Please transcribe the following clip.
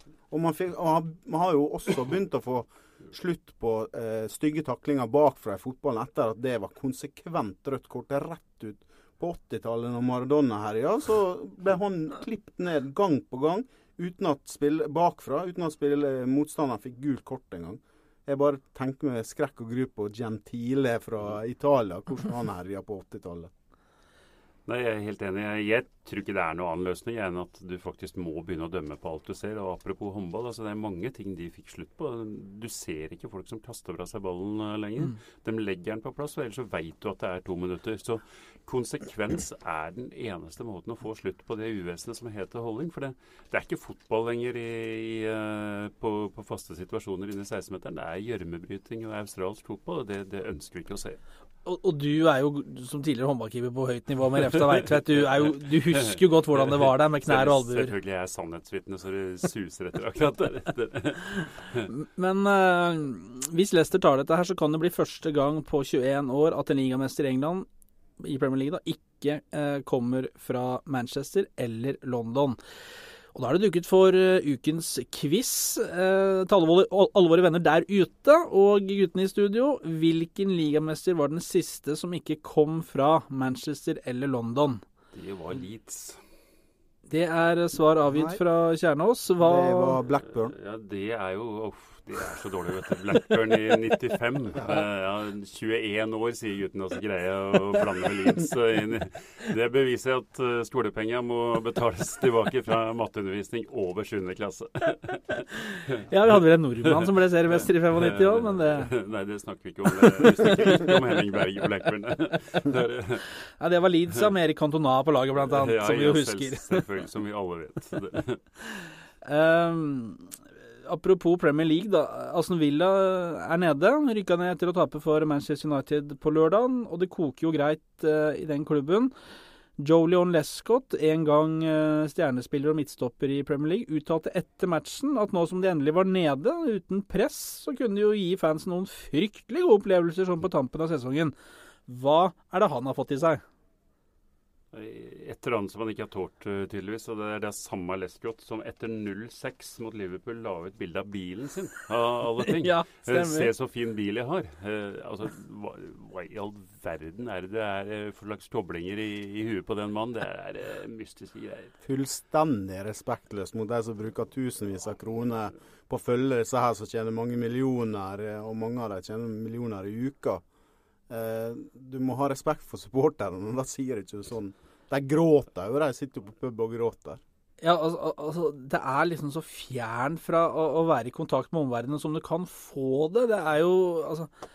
Og man, fikk, og man har jo også begynt å få slutt på eh, stygge taklinger bakfra i fotballen etter at det var konsekvent rødt kort rett ut. På 80-tallet, når Maradona herja, så ble han klippet ned gang på gang uten at spill, bakfra, uten at spille, motstanderen fikk gult kort engang. Jeg bare tenker med skrekk og gru på Gentile fra Italia, hvordan han herja på 80-tallet. Nei, Jeg er helt enig. Jeg tror ikke det er noen annen løsning enn at du faktisk må begynne å dømme på alt du ser. Og Apropos håndball, altså det er mange ting de fikk slutt på. Du ser ikke folk som kaster fra seg ballen uh, lenger. Mm. De legger den på plass, og ellers så veit du at det er to minutter. Så konsekvens er den eneste måten å få slutt på det uvesenet som heter holding. For det, det, er ikke fotball lenger i, i, uh, på, på, faste situasjoner inne i 16-meteren. Det er gjørmebryting og australsk fotball, og det, det ønsker vi ikke å se. Og, og, du er jo som tidligere håndballkeeper på høyt nivå med Refstad Veitvedt. Du, du, husker jo godt hvordan det var der med knær og albuer. Selvfølgelig er jeg sannhetsvitne, så det suser etter akkurat det. Men uh, hvis Leicester tar dette her, så kan det bli første gang på 21 år at en ligamester i England i Premier League da ikke uh, kommer fra Manchester eller London. Og Da er det duket for uh, ukens quiz eh, til alle, alle, våre venner der ute. Og guttene i studio, hvilken ligamester var den siste som ikke kom fra Manchester eller London? Det var Leeds. Det er svar avgitt fra Kjernås. Hva Det var Blackburn. Ja, det er jo uff, de er så dårlige, vet du. Blackburn i 95. Ja, 21 år, sier gutten, og så greier jeg å blande med Leeds. Det beviser at eh, skolepenger må betales tilbake fra matteundervisning over 7. klasse. Ja, vi hadde vel en nordmann som ble seriemester i 95 òg, men det Nei, det snakker vi ikke om. Vi snakker ikke om Henning Berg og Blackburn. Ja, det var Leeds av Erik Cantona på laget, blant annet, ja, som vi jo husker. Selv, selvfølgelig, som vi alle vet. Um, apropos Premier League, da. Aston Villa er nede. Rykka ned til å tape for Manchester United på lørdag, og det koker jo greit uh, i den klubben. Joe Leon Lescott, en gang uh, stjernespiller og midtstopper i Premier League, uttalte etter matchen at nå som de endelig var nede, uten press, så kunne de jo gi fansen noen fryktelig gode opplevelser sånn på tampen av sesongen. Hva er det han har fått i seg? Et eller annet som han ikke har tålt, eh, tydeligvis. Og det er det samme Lescott som etter 0-6 mot Liverpool la ut bilde av bilen sin, av alle ting. ja, eh, Se så fin bil jeg har. Eh, altså, hva, hva, i all verden er det det er for slags toblinger i, i huet på den mannen? Det er uh, mystiske greier. Fullstendig respektløst mot de som bruker tusenvis av kroner på å følge disse her som tjener mange millioner, og mange av dem tjener millioner i uka. Eh, du må ha respekt for supporterne, og da sier ikke sånn. De gråter jo, de sitter jo på pub og gråter. Ja, altså, altså, Det er liksom så fjern fra å, å, være i kontakt med omverdenen som du kan få det. Det er jo altså